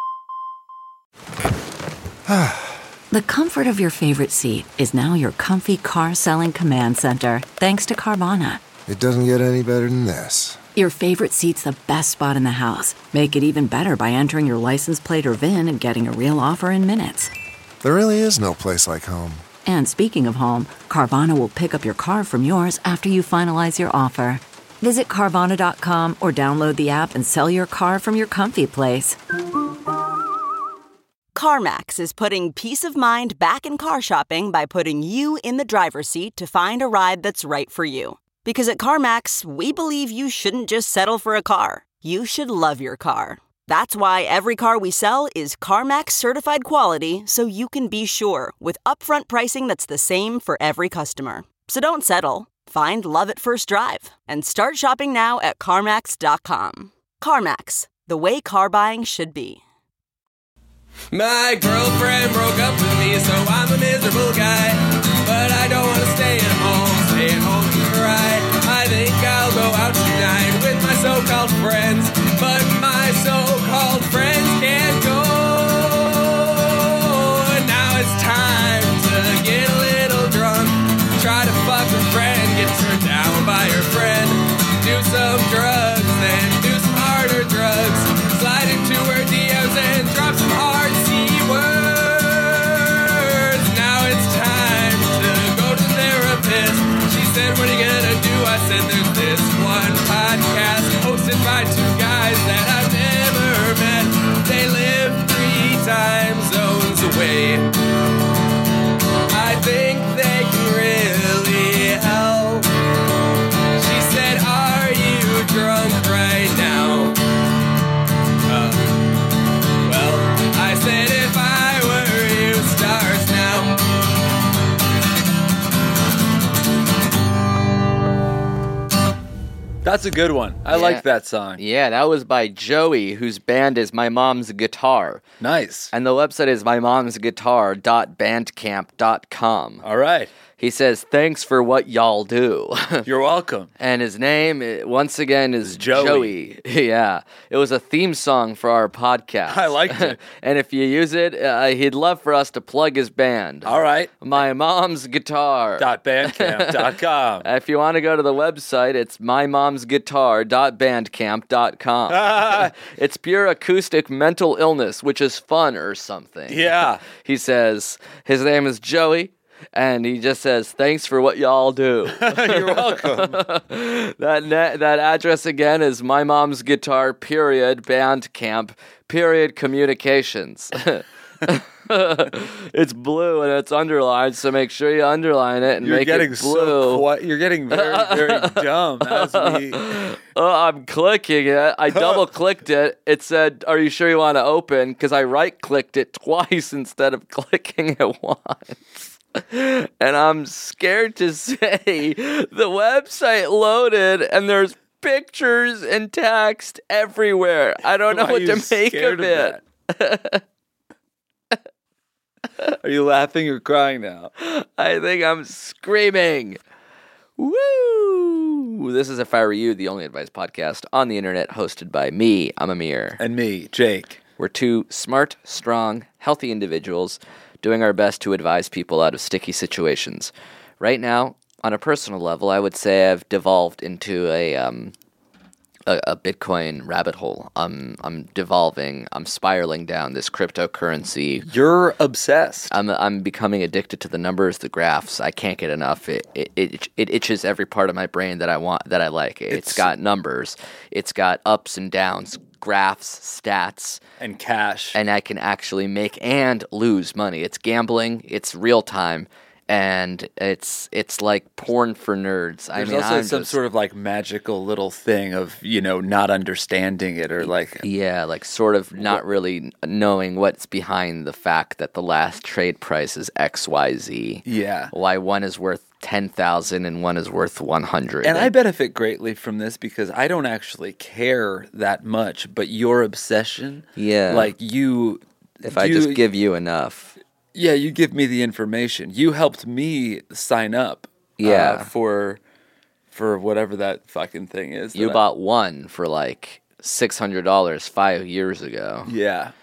The comfort of your favorite seat is now your comfy car selling command center, thanks to Carvana. It doesn't get any better than this. Your favorite seat's the best spot in the house. Make it even better by entering your license plate or VIN and getting a real offer in minutes. There really is no place like home. And speaking of home, Carvana will pick up your car from yours after you finalize your offer. Visit Carvana.com or download the app and sell your car from your comfy place. CarMax is putting peace of mind back in car shopping by putting you in the driver's seat to find a ride that's right for you. Because at CarMax, we believe you shouldn't just settle for a car, you should love your car. That's why every car we sell is CarMax certified quality so you can be sure with upfront pricing that's the same for every customer. So don't settle. Find love at first drive and start shopping now at CarMax.com. CarMax, the way car buying should be. My girlfriend broke up with me, so I'm a miserable guy. But I don't wanna stay at home, stay at home and cry. I think I'll go out tonight with my so-called friends, but my so-called friends can't go. And now it's time to get a little drunk, try to fuck a friend, get turned down by her friend, do some drugs, then do some harder drugs, slide into her DMs and drop some hard C words. Now it's time to go to therapist. She said, What are you gonna do? I said, There's this one podcast hosted by two guys that I've never met. They live three time zones away. I think they can really help. She said, Are you drunk right now? Uh, well, I said if I were you, stars now. That's a good one. I Yeah. like that song. Yeah, that was by Joey, whose band is My Mom's Guitar. Nice. And the website is mymomsguitar.bandcamp.com. All right. He says, Thanks for what y'all do. You're welcome. and his name, eh, once again, is Joey. Joey. yeah. It was a theme song for our podcast. I liked it. and if you use it, uh, he'd love for us to plug his band. All right. My Mom's Guitar. Dot bandcamp.com. If you want to go to the website, it's mymomsguitar.bandcamp.com. it's pure acoustic mental illness, which is fun or something. Yeah. He says, his name is Joey, and he just says, thanks for what y'all do. You're welcome. that, ne- that address again is my mom's guitar, period, bandcamp, period, communications. it's blue and it's underlined, so make sure you underline it and You're make getting it blue. so quiet. You're getting very, very dumb as we. Oh, I'm clicking it. I double clicked it. It said, Are you sure you want to open? Because I right clicked it twice instead of clicking it once. And I'm scared to say the website loaded and there's pictures and text everywhere. I don't know Why are what you to make scared of it. that? Are you laughing or crying now? I think I'm screaming. Woo! This is If I Were You, the only advice podcast on the internet hosted by me. I'm Amir. And me, Jake. We're two smart, strong, healthy individuals doing our best to advise people out of sticky situations. Right now, on a personal level, I would say I've devolved into a um, a, a Bitcoin rabbit hole. I'm I'm devolving. I'm spiraling down this cryptocurrency. You're obsessed. I'm I'm becoming addicted to the numbers, the graphs. I can't get enough. It it, it, it itches every part of my brain that I want that I like. it's It's- got numbers. It's got ups and downs, graphs, stats And cash. and I can actually make and lose money. It's gambling, it's real time, and it's it's like porn for nerds. I There's mean, also I'm some just- sort of like magical little thing of, you know, not understanding it or like yeah, like sort of not really knowing what's behind the fact that the last trade price is X Y Z. Yeah. why one is worth ten thousand and one is worth one hundred. And I benefit greatly from this because I don't actually care that much, but your obsession, Yeah. like you, if I just you- give you enough, yeah, you give me the information. You helped me sign up, uh, Yeah. for for whatever that fucking thing is. you that I- bought one for like $600 five years ago. Yeah.